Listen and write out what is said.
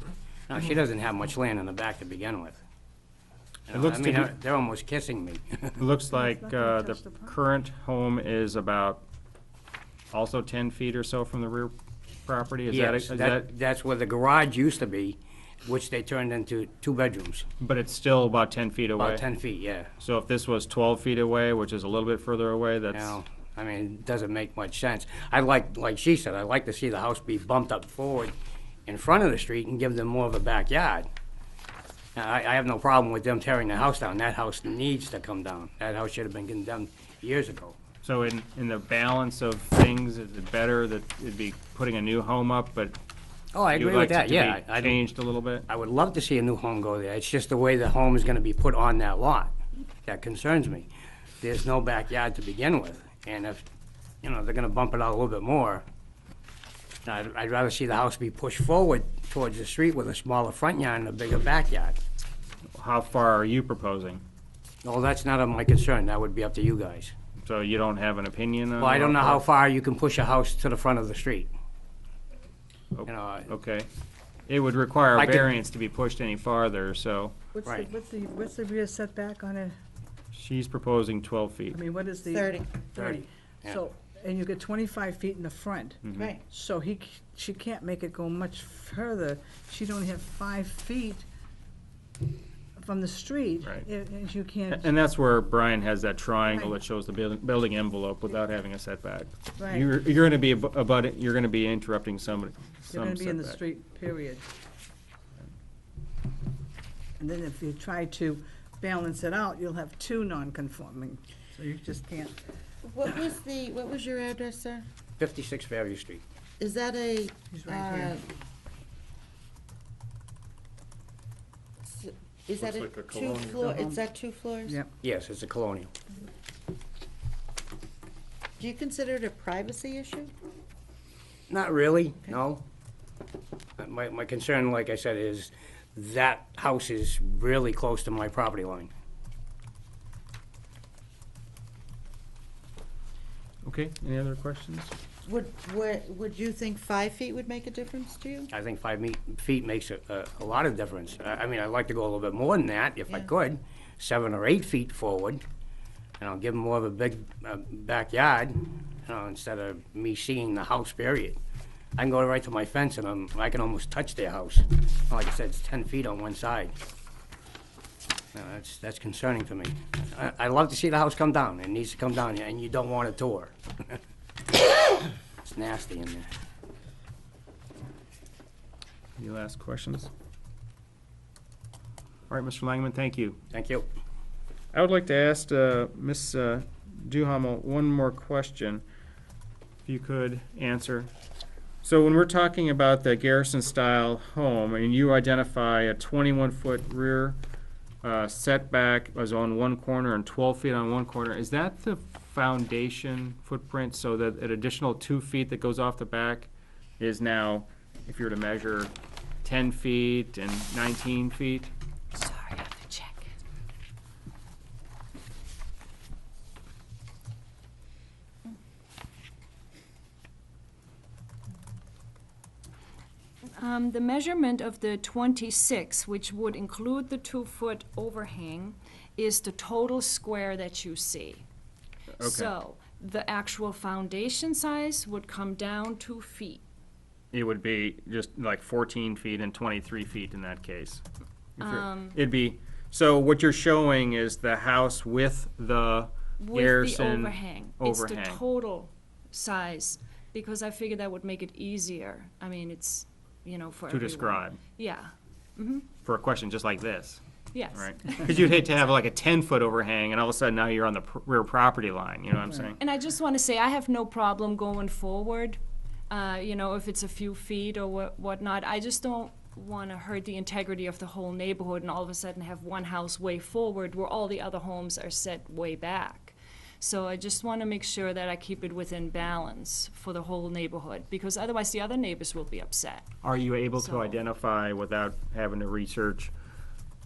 no, she doesn't have much land in the back to begin with. You It know, looks I to mean, be- they're- they're almost kissing me. It looks like not gonna uh, the touch the property. current home is about also 10 feet or so from the rear property? Is that- Yes, is that, that's where the garage used to be, which they turned into two bedrooms, But it's still about 10 feet away? about ten feet, yeah. So if this was 12 feet away, which is a little bit further away, that's, Now, I mean, it doesn't make much sense. I like, like she said, I'd like to see the house be bumped up forward in front of the street and give them more of a backyard. Now, I, I have no problem with them tearing the house down. That house needs to come down. That house should have been condemned years ago. so in, in the balance of things, is it better that it'd be putting a new home up, but Oh, I you'd agree like with it that, yeah. to I- I be don't- changed a little bit? I would love to see a new home go there. It's just the way the home is gonna be put on that lot that concerns me. There's no backyard to begin with, and if, you know, they're gonna bump it out a little bit more, I'd, I'd rather see the house be pushed forward towards the street with a smaller front yard and a bigger backyard. How far are you proposing? Well, that's not of my concern. That would be up to you guys. So you don't have an opinion on? Well, I don't know or- how far you can push a house to the front of the street. You know, Okay. It would require I a could- variance to be pushed any farther, so What's the, Right. what's the, what's the rear setback on a, she's proposing 12 feet. I mean, what is the? 30, Thirty, yeah. So, and you get twenty-five feet in the front, Hmm. right. so he, c- she can't make it go much further. She'd only have five feet from the street. Right. a- And you A- can't, And that's where Brian has that triangle Right. that shows the building, building envelope without having a setback. Right. You're, you're gonna be ab- about, it- you're gonna be interrupting somebody, you're gonna some be in the setback. street, period. And then if you try to balance it out, you'll have two non-conforming, so you just can't. What was the, what was your address, sir? fifty-six Fairview Street. Is that a? He's right here. uh, s- Is that a Looks like a two colonial. floor, is that two floors? Yep. Yes, it's a colonial. Do you consider it a privacy issue? Not really, no. Uh, My, my concern, like I said, is that house is really close to my property line. Okay, any other questions? Would, would, would you think five feet would make a difference to you? I think five me- feet makes a, a- a lot of difference. I, I mean, I'd like to go a little bit more than that, if I Yeah. could, seven or eight feet forward. You know, give them more of a big uh, backyard, you know, instead of me seeing the house period. I can go right to my fence and I'm, I can almost touch their house. Like I said, it's ten feet on one side. You know, that's, that's concerning to me. I, I'd love to see the house come down. It needs to come down, and you don't want a tour. It's nasty in there. Any last questions? All right, Mr. Langman, thank you. Thank you. I would like to ask uh, Ms. uh, Duhamel one more question, if you could answer. So when we're talking about the Garrison-style home, and you identify a 21-foot rear uh, setback was on one corner and 12 feet on one corner, is that the foundation footprint so that an additional two feet that goes off the back is now, if you were to measure, 10 feet and 19 feet? Sorry, I have to check. Um, the measurement of the twenty-six, which would include the two-foot overhang, is the total square that you see. Okay. So, the actual foundation size would come down two feet. it would be just like 14 feet and 23 feet in that case. If you're- Um. It'd be, so what you're showing is the house with the With the Garrison overhang. It's the overhang. total size, because I figured that would make it easier. I mean, it's, you know, for To everyone. describe, Yeah, for a question just like this, yes. right? Because you'd hate to have like a 10-foot overhang and all of a sudden now you're on the pr- rear property line, you know what I'm saying? And I just want to say, I have no problem going forward, uh, you know, if it's a few feet or wha- whatnot. I just don't want to hurt the integrity of the whole neighborhood and all of a sudden have one house way forward where all the other homes are set way back. So I just want to make sure that I keep it within balance for the whole neighborhood, because otherwise the other neighbors will be upset. Are you able to So- identify without having to research